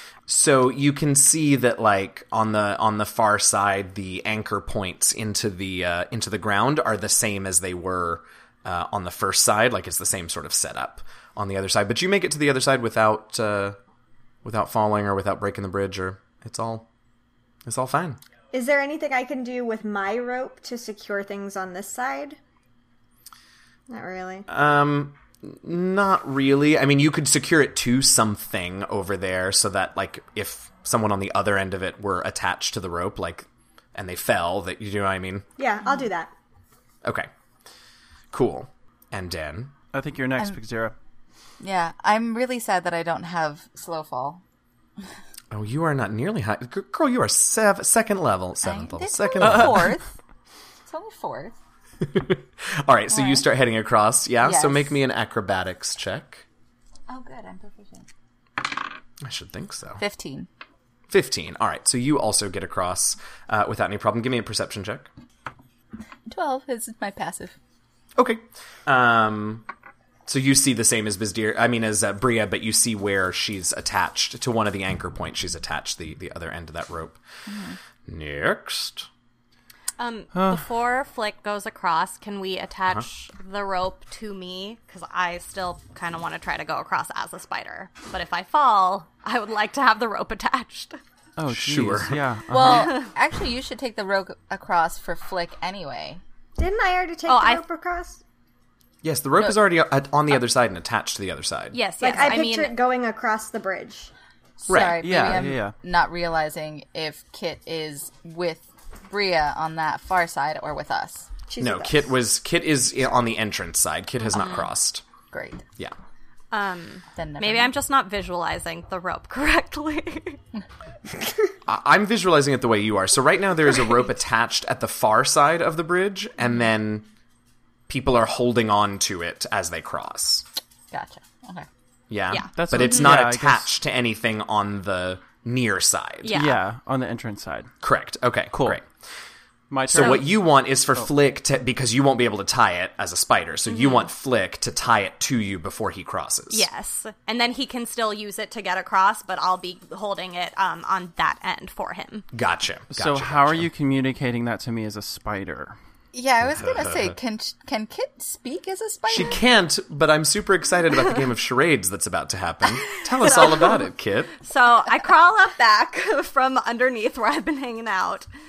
So you can see that like on the on the far side the anchor points into the uh, into the ground are the same as they were uh, on the first side like it's the same sort of setup on the other side but you make it to the other side without uh, without falling or without breaking the bridge or it's all it's all fine. Is there anything I can do with my rope to secure things on this side? Not really. Uh, Not really. I mean, you could secure it to something over there so that, like, if someone on the other end of it were attached to the rope, like, and they fell, that you know what I mean? yeah, I'll do that. Okay. Cool. And then. I think you're Um, next, Pixera. yeah, I'm really sad that I don't have slow fall. Oh, you are not nearly high. G- Girl, you are sev- second level. Seventh level. It's Second only level. fourth. It's only fourth. All right, so you start heading across. Yeah, so Yes. make me an acrobatics check. Oh, good, I'm proficient. I should think so. Fifteen. 15. All right, so you also get across uh, without any problem. Give me a perception check. Twelve is my passive. Okay. Um, so you see the same as Bizdir, I mean as uh, Bria, but you see where she's attached to one of the anchor points. She's attached the the other end of that rope. Mm-hmm. Next. Um, before Flick goes across, can we attach the rope to me? Because I still kind of want to try to go across as a spider. But if I fall, I would like to have the rope attached. Oh, geez. Sure. Yeah. uh, Well, actually, you should take the rope across for Flick anyway. Didn't I already take Oh, the I- rope across? Yes, the rope is already uh, at- on the other side and attached to the other side. Yes, Like yes. I I, mean, picture it going across the bridge. Right, Sorry, maybe yeah, I'm yeah, yeah. not realizing if Kit is with Bria on that far side or with us. She's No, with us. Kit was Kit is i- on the entrance side. Kit has not crossed. Great. Yeah. um, Then never maybe I'm just not visualizing the rope correctly. I- I'm visualizing it the way you are. So right now there is a rope attached at the far side of the bridge, and then people are holding on to it as they cross. Gotcha. Okay. Yeah. Yeah. That's but what- it's not Yeah, I guess- attached to anything on the near side. yeah. Uh, yeah, on the entrance side. Correct. Okay. Cool. Great. My So turn. what you want is Oh. for Flick to because you won't be able to tie it as a spider. So you want Flick to tie it to you before he crosses. Yes, and then he can still use it to get across, but I'll be holding it um, on that end for him. Gotcha. gotcha so how are gotcha. you communicating that to me as a spider? Yeah, I was gonna say, can can Kit speak as a spider? She can't, but I'm super excited about the game of charades that's about to happen. Tell us all about it, Kit. So I crawl up back from underneath where I've been hanging out,